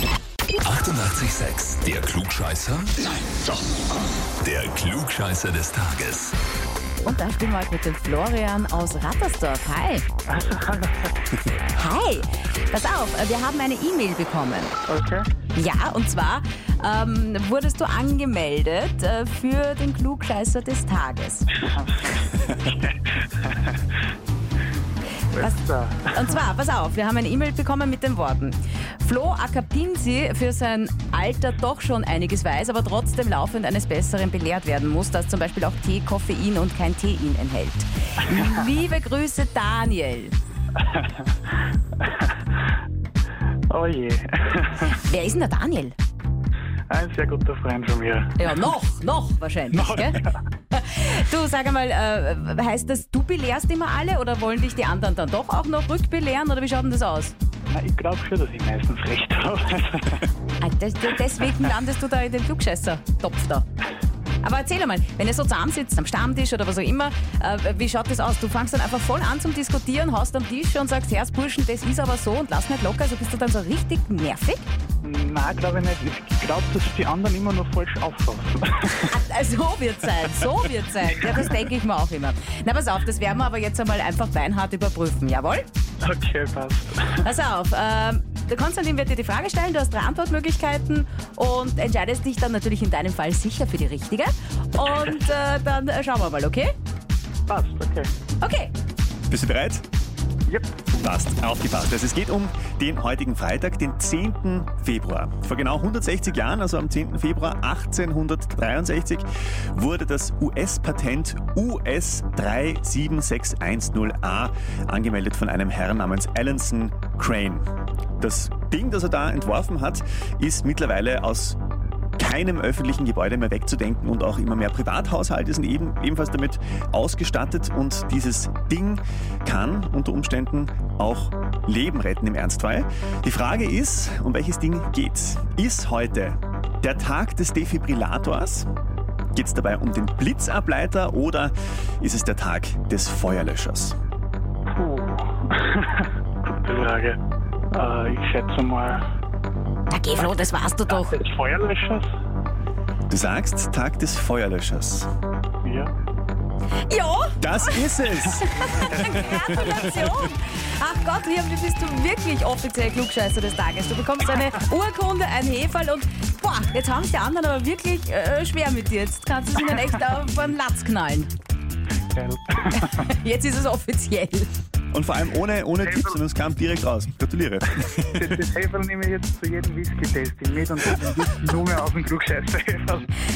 88,6. Der Klugscheißer? Nein, doch. Der Klugscheißer des Tages. Und da spielen wir heute mit dem Florian aus Rattersdorf. Hi. Hi. Pass auf, äh, wir haben eine E-Mail bekommen. Okay. Ja, und zwar ähm, wurdest du angemeldet äh, für den Klugscheißer des Tages. Was, und zwar, pass auf, wir haben eine E-Mail bekommen mit den Worten. Flo Akapinsi für sein Alter doch schon einiges weiß, aber trotzdem laufend eines Besseren belehrt werden muss, dass zum Beispiel auch Tee Koffein und kein Tein enthält. Liebe Grüße, Daniel. Oh je. Wer ist denn der Daniel? Ein sehr guter Freund von mir. Ja, noch, noch wahrscheinlich, Noch, gell? Du, sag einmal, äh, heißt das, du belehrst immer alle oder wollen dich die anderen dann doch auch noch rückbelehren oder wie schaut denn das aus? Na, ich glaube schon, dass ich meistens recht habe. Ah, des- des- Deswegen landest du da in den Klugscheißer-Topf da. Aber erzähl einmal, wenn ihr so zusammensitzt am Stammtisch oder was auch immer, äh, wie schaut das aus? Du fangst dann einfach voll an zum Diskutieren, haust am Tisch und sagst, Herrs Burschen, das ist aber so und lass nicht locker, also bist du dann so richtig nervig? Nein, glaube ich nicht. Ich glaube, dass die anderen immer nur falsch auffassen. Ah, ah, So wird sein, so wird sein. Ja, das denke ich mir auch immer. Na, pass auf, das werden wir aber jetzt einmal einfach beinhart überprüfen, jawohl? Okay, passt. Pass auf, ähm, der Konstantin wird dir die Frage stellen, du hast drei Antwortmöglichkeiten und entscheidest dich dann natürlich in deinem Fall sicher für die richtige. Und äh, dann äh, schauen wir mal, okay? Passt, okay. Okay. Bist du bereit? Yep. Passt, aufgepasst. Also es geht um den heutigen Freitag, den 10. Februar. Vor genau 160 Jahren, also am 10. Februar 1863, wurde das US-Patent US 376110A angemeldet von einem Herrn namens Allenson Crane. Das Ding, das er da entworfen hat, ist mittlerweile aus keinem öffentlichen Gebäude mehr wegzudenken und auch immer mehr Privathaushalte sind eben, ebenfalls damit ausgestattet und dieses Ding kann unter Umständen auch Leben retten im Ernstfall. Die Frage ist, um welches Ding geht's? Ist heute der Tag des Defibrillators? Geht's dabei um den Blitzableiter oder ist es der Tag des Feuerlöschers? Puh. Gute Frage. Äh, ich schätze mal, Na geh Flo, das warst du doch. des Feuerlöschers? Du sagst Tag des Feuerlöschers. Ja. Ja, Das ist es! Gratulation. Ach Gott, Liam, du bist du wirklich offiziell Klugscheißer des Tages. Du bekommst eine Urkunde, ein Heferl und boah, jetzt haben es die anderen aber wirklich äh, schwer mit dir. Jetzt kannst du es ihnen echt auf den Latz knallen. Geil. Jetzt ist es offiziell. Und vor allem ohne, ohne Tipps, sondern es kam direkt raus. Gratuliere. Das- Das Heferl nehme ich jetzt zu jedem Whisky-Testing mit und das ist nur mehr auf den Klugscheißer.